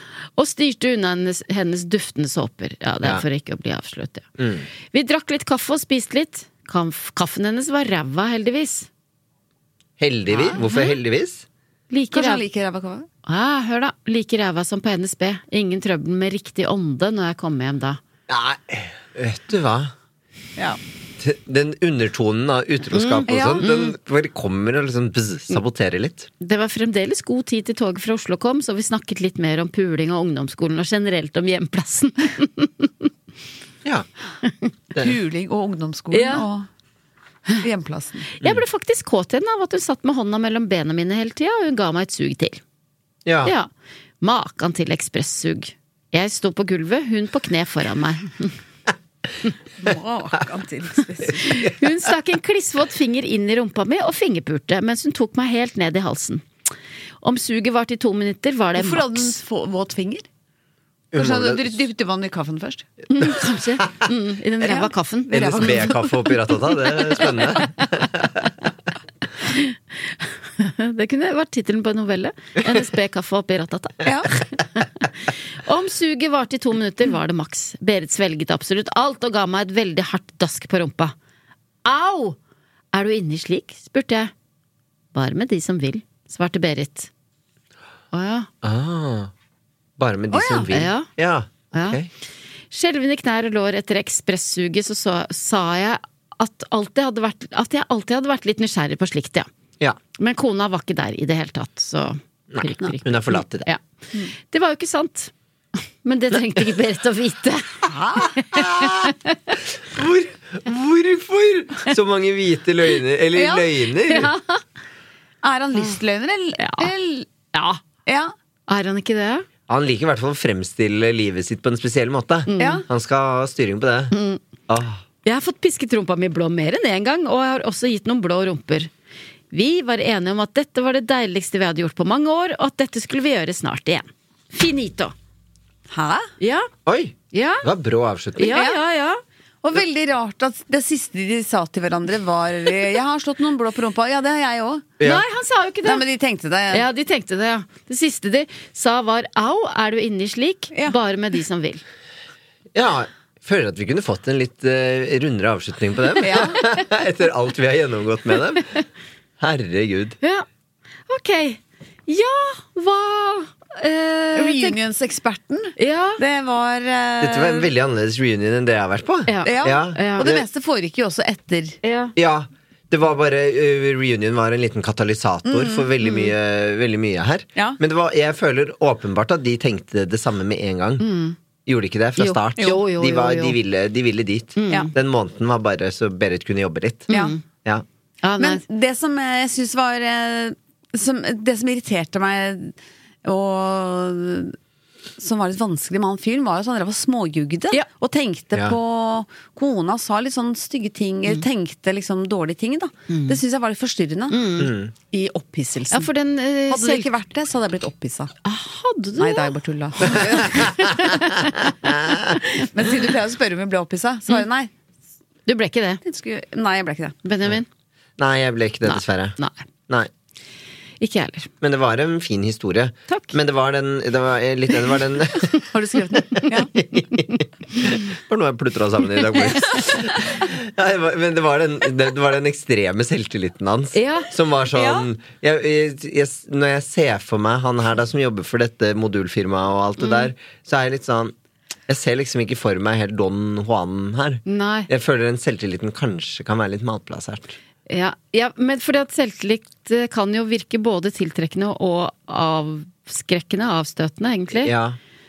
Og styrte unna hennes, hennes duftende såper. Ja, det er Ja. Mm. for ikke å bli avslørt, ja. Vi drakk litt kaffe og spiste litt. Kamf, kaffen hennes var ræva, heldigvis. Heldigvis. Hvorfor heldigvis? Like Kanskje han ræva. liker ræva kava? Ah, hør da. Like ræva som på NSB. Ingen trøbbel med riktig ånde når jeg kommer hjem da. Nei, vet du hva? Ja. t- den undertonen av utroskap og ja. sånn, den bare kommer og liksom bzz, saboterer litt. Det var fremdeles god tid til toget fra Oslo kom, så vi snakket litt mer om puling og ungdomsskolen og generelt om hjemplassen. Ja. Puling og ungdomsskolen Ja. og hjemplassen. Jeg ble faktisk kåt igjen av at hun satt med hånda mellom bena mine hele tida, og hun ga meg et sug til. ja. Ja. Makan til ekspressug. Jeg sto på gulvet, hun på kne foran meg. Makan til spesielt. Hun stakk en klissvåt finger inn i rumpa mi og fingerpulte mens hun tok meg helt ned i halsen. Om suget varte i to minutter, var det Hvorfor hadde maks. den få- våt finger? Hun Kanskje må han vel- dypte vann i kaffen først? Mm, kanskje. Mm, I den ræva kaffen. NSB-kaffe oppi rattata, det er spennende. Det kunne vært tittelen på en novelle. NSB-kaffe oppi ratata. Ja. Om suget varte i to minutter, var det maks. Berit svelget absolutt alt og ga meg et veldig hardt dask på rumpa. Au! Er du inni slik? spurte jeg. Bare med de som vil, svarte Berit. Å ja. Ah, bare med de som vil. Ja. ja. Ja. ok. Skjelvende knær og lår etter ekspressuget, så, så sa jeg at, alltid hadde vært, at jeg alltid hadde vært litt nysgjerrig på slikt, ja. ja. Men kona var ikke der i det hele tatt, så prikk, prikk, Hun har forlatt det. Ja. Det var jo ikke sant. Men det trengte ikke Berit å vite. Hvor, hvorfor så mange hvite løgner? Eller Ja. løgner? Er han lystløgner, eller? Mm. Ja. eller- Ja, ja. er han ikke det? Han liker i hvert fall å fremstille livet sitt på en spesiell måte. Mm. Ja. Han skal ha styring på det. Ah, Jeg har fått pisket rumpa mi blå mer enn én gang, og jeg har også gitt noen blå rumper. Vi var enige om at dette var det deiligste vi hadde gjort på mange år, og at dette skulle vi gjøre snart igjen. Finito. Hæ? Ja, oi! ja, Det var brå avslutning. ja, ja. ja. Og veldig rart at det siste de sa til hverandre var eh, Jeg har slått noen blå på rumpa. Ja, det har jeg òg. Ja. Nei, han sa jo ikke Nei, det. men de tenkte det. Ja, de tenkte det, ja. Det siste de sa var au, er du inni slik? Ja. Bare med de som vil. Ja, jeg føler at vi kunne fått en litt eh, rundere avslutning på dem. Ja. Etter alt vi har gjennomgått med dem. Herregud. Ja, ok. Ja, hva eh, tenk- Reunions-eksperten. Ja, Det var eh, Dette var en veldig annerledes reunion enn det jeg har vært på. Ja. ja. Ja. Og det meste foregikk jo også etter. ja. Ja, det var bare eh, Reunion var en liten Mm, katalysator for veldig mye, veldig mye her. Ja. Men det var, jeg føler åpenbart at de tenkte det samme med en gang. Gjorde de ikke det fra Mm. Jo. start? Jo, jo, de, var, jo, Mm. jo. de, ville, de ville dit. Ja. Den måneden var bare så Berit kunne jobbe litt. Mm. Ja. Ja. ja nei. Men det som eh, jeg syns var eh, som, Det som irriterte meg, og som var litt vanskelig med han fyren, var jo sånn at han var småjugde Ja. og tenkte Ja. på Kona sa litt sånn stygge ting, eller tenkte liksom dårlige ting, da. Det syns jeg var litt forstyrrende. I ja, opphisselsen. for den eh, hadde det selv- ikke vært det, så hadde jeg blitt opphissa. Hadde du Nei, det? da er jeg bare tulla. Mm. Men siden du pleier å spørre om jeg ble opphissa, så var det nei. Du ble ikke det, Den skulle- Nei, jeg ble ikke det. Benjamin? Nei, jeg ble ikke det, Nei. dessverre. Nei. Nei. Ikke jeg heller. Men det var en fin historie. Takk. Men det var den Det var, eh, litt, det var, den, det Har du skrevet den? Ja. var noe jeg plutra sammen i dag morges. Ja, det var- men det var, den, det, det var den ekstreme selvtilliten hans. Ja. Som var sånn jeg, jeg, jeg, Når jeg ser for meg han her da som jobber for dette modulfirmaet og Mm. alt det der, så er jeg litt sånn Jeg ser liksom ikke for meg helt Don Juan her. Nei. Jeg føler den selvtilliten kanskje kan være litt matplassert. Ja, ja, men fordi at selvtillit eh, kan jo virke både tiltrekkende og avskrekkende, avstøtende, egentlig. Ja.